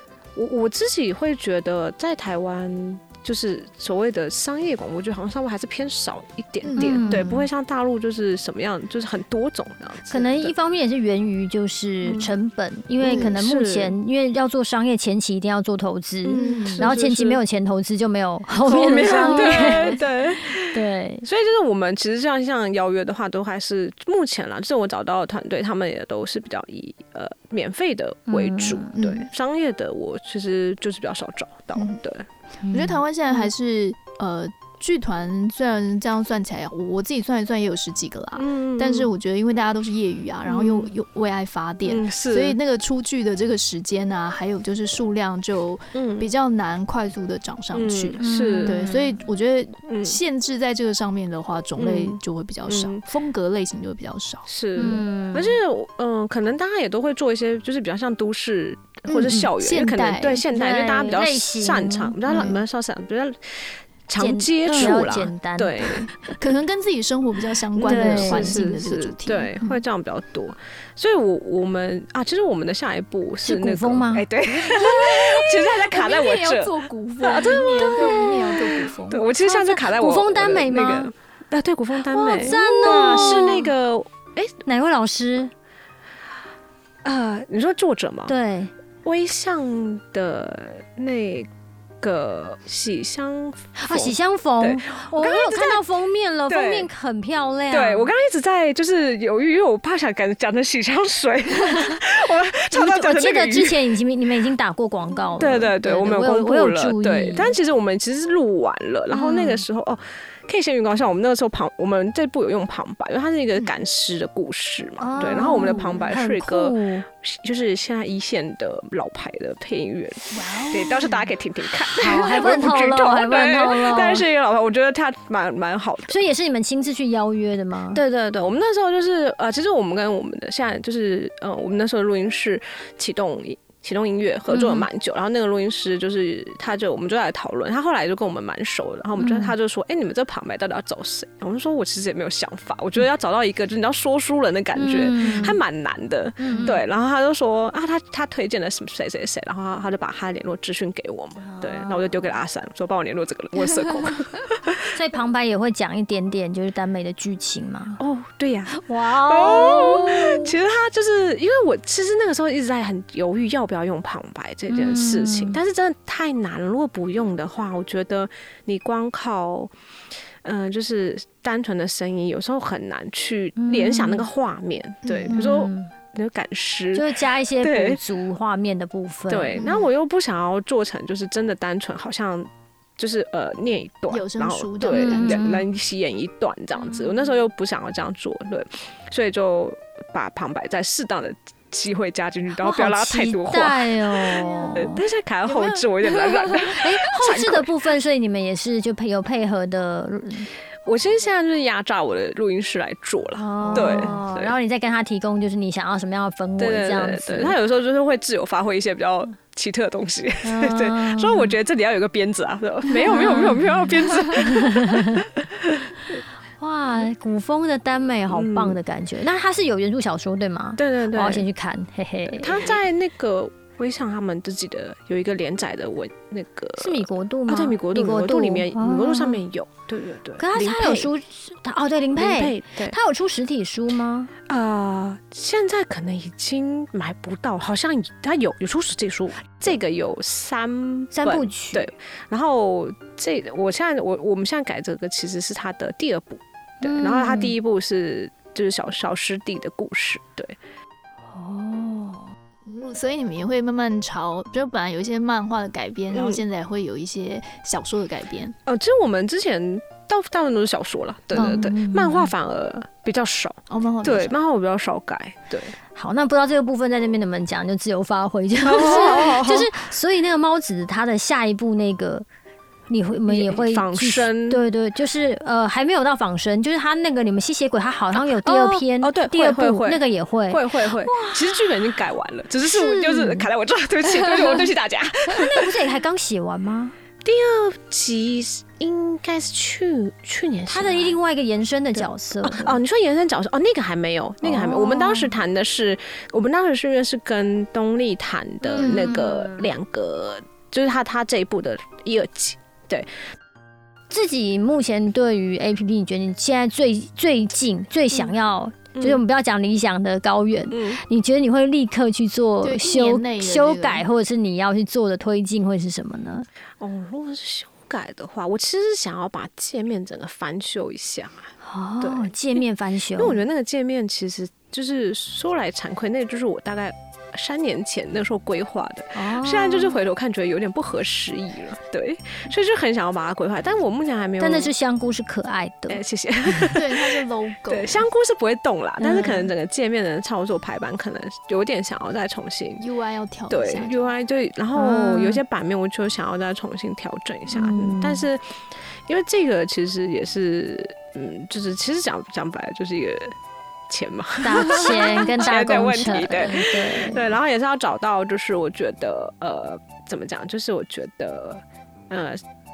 我我自己会觉得在台湾。就是所谓的商业广播剧，好像稍微还是偏少一点点，嗯对，不会像大陆就是什么样，就是很多种这样子。嗯可能对一方面也是源于就是嗯成本，因为可能目前因为要做商业前期一定要做投资，嗯是然后是前期是没有钱投资就没有后面后的面商对业。对，对，所以就是我们其实像像邀约的话，都还是目前啦，就是我找到的团队，他们也都是比较以呃免费的为主，嗯对、嗯商业的我其实就是比较少找到，嗯对，我我觉得台湾现在还是呃剧团，虽然这样算起来，我我自己算一算也有十几个啦，嗯但是我觉得因为大家都是业余啊，然后又又为爱发电。嗯是，所以那个出剧的这个时间啊，还有就是数量就嗯比较难快速的涨上去。嗯是对，所以我觉得嗯限制在这个上面的话，种类嗯就会比较少，嗯风格类型就会比较少。是。嗯而且，嗯、可能大家也都会做一些，就是比较像都市或者嗯校园，现可能代对现代，因为大家比较类型擅长，比较嗯比较擅长，比较常简接比触较啦，简单，对，可能跟自己生活比较相关的对环是境的这是个是主题，对，嗯会这样比较多。所以我，我们啊，其实我们的下一步是那古个风吗 哎、对，其实还在卡在明我年也要这。做古风，啊真的吗？对，明年要做古风。对，我其实像在卡在啊我古风我的耽美那吗个啊，对，古风耽哇美，赞啊哦！是那个哪位老师？啊，你说作者吗？对，微笑的那个喜相啊，逢喜相逢对，我我刚刚有看到封面了，对封面很漂亮。对我刚刚一直在就是犹豫，因为我怕想讲讲成洗香 水，我差点我讲我成记那个得之鱼。前已经你们已经打过广告了。对对对，我们我公有布我有了注，意。对，但其实我们其实是录完了，然后那个嗯时候、哦，可以先预告一下，我们那个时候旁我们这部有用旁白，因为它是一个嗯赶尸的故事嘛，对，然后我们的旁白哦很是一个酷就是现在一线的老牌的配音员，对，到时候大家可以听听看，哦好，哦 还不能透我也不露知，道还不能对透露。 但是一个老牌，我觉得他蛮蛮好的。所以也是你们亲自去邀约的吗？对对对，我们那时候就是呃，其实我们跟我们的现在就是呃，我们那时候的录音室启动音启动音乐合作了蛮嗯久，然后那个录音师就是他就我们就来讨论，他后来就跟我们蛮熟的，然后我们就、嗯他就说，哎、你们这旁白到底要找谁？我们说我其实也没有想法，我觉得要找到一个就是你知道说书人的感觉，嗯还蛮难的。嗯对，然后他就说啊，他他推荐了什么谁谁谁，然后他他就把他联络资讯给我们，对，然后我就丢给了阿三，说帮我联络这个人，我有社恐。所以旁白也会讲一点点，就是耽美的剧情嘛。哦，对呀、哇哦哦，其实他就是因为我其实那个时候一直在很犹豫要不要用旁白这件事情，嗯但是真的太难了。如果不用的话，我觉得你光靠。嗯、就是单纯的声音，有时候很难去联想那个画面。对，比如说嗯你的感诗，就会加一些对补足画面的部分。对，那我又不想要做成就是真的单纯，好像就是呃念一段，有声然后书这对样子嗯两人一起演一段这样子。我那时候又不想要这样做，对，所以就把旁白在适当的机会加进去，然我后不要拉好太期多话。待哦。对，但是卡到后置我有点懒 懒的。哎，后置的部分，所以你们也是就配有配合的我其实现在就是压榨我的录音师来做了。哦。对对然后你再跟他提供就是你想要什么样的氛围对对这样对子嗯对，。他有时候就是会自由发挥一些比较奇特的东西，对 对所以我觉得这里要有个鞭子啊， 没有没有没有没有要鞭子， 哇，古风的耽美好棒的感觉。那它是有原著小说对吗？对嗯对我要先去看，嘿嘿。他在那个微信他们自己的有一个连载的文，那个是米国度吗？啊，对米国度，米国度里面，米国度上。面有，对对对。可是林他佩他有出他哦，对林林佩，佩，对，他有出实体书吗？啊，现在可能已经买不到，好像他有有出实体书，这个有三三本部曲。对然后这我现在我我们现在改这个其实是他的第二部，对，然后他嗯第一部是就是小小师弟的故事，对，哦，嗯所以你们也会慢慢朝，就本来有一些漫画的改编，然后嗯现在会有一些小说的改编。呃，其实我们之前大大部分都是小说了，对对对，嗯漫画反而比较少。哦，漫画比较对，少漫画我比较少改，对，好，那不知道这个部分在那边能不能讲，就自由发挥，哦就是 就，就是所以那个猫子它的下一步那个。你会，你们也会仿继续生对对，就是呃，还没有到仿生，就是他那个你们吸血鬼，他好像有第二哦篇哦对第二会会部会那个也会，会会会，其实剧本已经改完了，只是是是就是卡在我这，对不起，对不起，我对不起 大家。那个不是也才刚写完吗？其实应该是去去年他的写完另外一个延伸的角色哦，你说延伸角色哦，那个还没有，那个还没有。哦我们当时谈的是，我们当时是因为是跟东立谈的那个嗯两个，就是他他这一部的一二集。自己目前对于 A P P，你觉得你现在最最近最想要，嗯就是我们不要讲理想的高远，嗯，你觉得你会立刻去做对一修年内的这个修改，或者是你要去做的推进会是什么呢？哦，如果是修改的话，我其实是想要把界面整个翻修一下。哦对，界面翻修，因为我觉得那个界面其实就是说来惭愧，那个就是我大概三年前那时候规划的，哦现在就是回头看觉得有点不合时宜了，对，所以就很想要把它规划，但我目前还没有。但那只香菇是可爱哎、的，谢谢。 对，它是 logo。对，香菇是不会动啦，但是可嗯能整个界面的操作排版可能有点想要再重新。 UI 要调一对下。 UI 就然后哦嗯有些版面我就想要再重新调整一下，嗯但是因为这个其实也是，嗯，就是其实讲讲白了就是一个钱嘛，大钱跟大钱的工问题程，对对对，然后也是要找到，就是我觉得呃，怎么讲，就是我觉得呃，